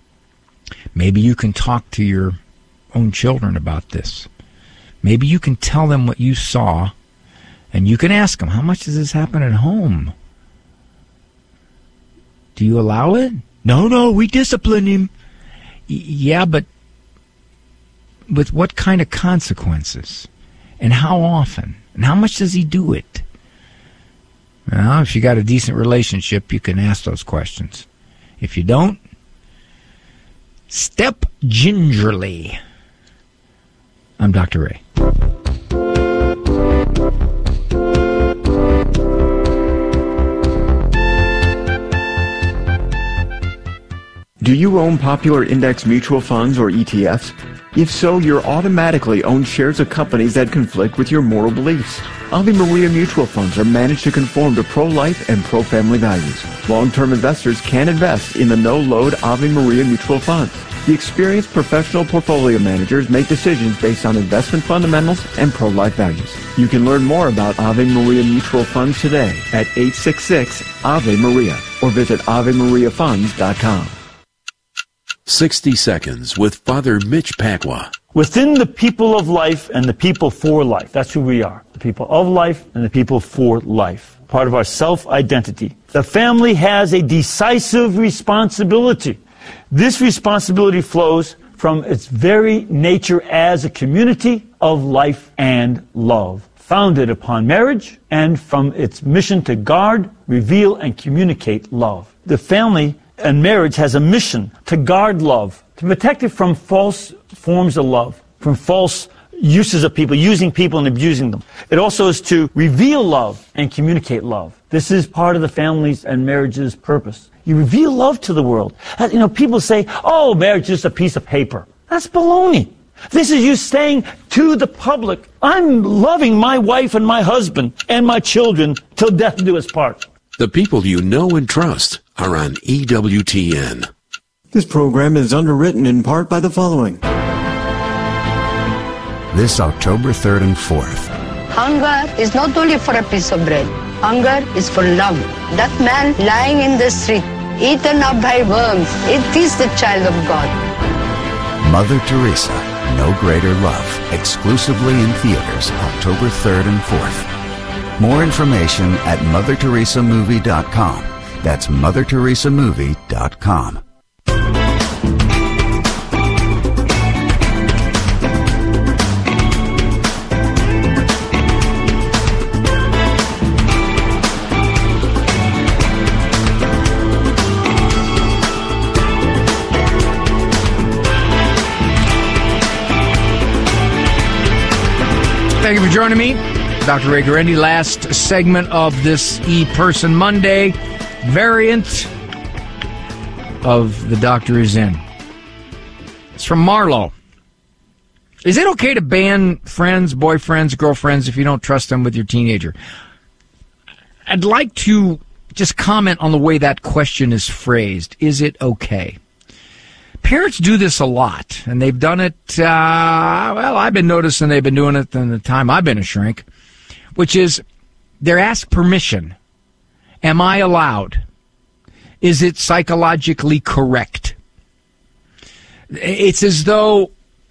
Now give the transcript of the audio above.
maybe you can talk to your own children about this. Maybe you can tell them what you saw, and you can ask them, how much does this happen at home? Do you allow it? No, no, we discipline him. Y- yeah, but with what kind of consequences? And how often? And how much does he do it? Well, if you got a decent relationship, you can ask those questions. If you don't, step gingerly. I'm Dr. Ray. Do you own popular index mutual funds or ETFs? If so, you're automatically own shares of companies that conflict with your moral beliefs. Ave Maria mutual funds are managed to conform to pro-life and pro-family values. Long-term investors can invest in the no-load Ave Maria mutual funds. The experienced professional portfolio managers make decisions based on investment fundamentals and pro-life values. You can learn more about Ave Maria mutual funds today at 866 Ave Maria or visit AveMariaFunds.com. 60 Seconds with Father Mitch Pacwa. Within the people of life and the people for life. That's who we are. The people of life and the people for life. Part of our self-identity. The family has a decisive responsibility. This responsibility flows from its very nature as a community of life and love, founded upon marriage and from its mission to guard, reveal, and communicate love. The family and marriage has a mission to guard love, to protect it from false forms of love, from false uses of people, using people and abusing them. It also is to reveal love and communicate love. This is part of the family's and marriage's purpose. You reveal love to the world. You know, people say, oh, marriage is just a piece of paper. That's baloney. This is you saying to the public, I'm loving my wife and my husband and my children till death do us part. The people you know and trust are on EWTN. This program is underwritten in part by the following. This October 3rd and 4th, Hunger is not only for a piece of bread. Hunger is for love. That man lying in the street, eaten up by worms, it is the child of God. Mother Teresa, No Greater Love, exclusively in theaters October 3rd and 4th. More information at MotherTeresaMovie.com. That's MotherTeresaMovie.com. Thank you for joining me. Dr. Ray Guarendi, last segment of this E Person Monday variant of The Doctor is In. It's from Marlowe. Is it okay to ban friends, boyfriends, girlfriends if you don't trust them with your teenager? I'd like to just comment on the way that question is phrased. Is it okay? Parents do this a lot, and they've done it, uh, well, I've been noticing they've been doing it in the time I've been a shrink, which is they're asked permission. Am I allowed? Is it psychologically correct? It's as though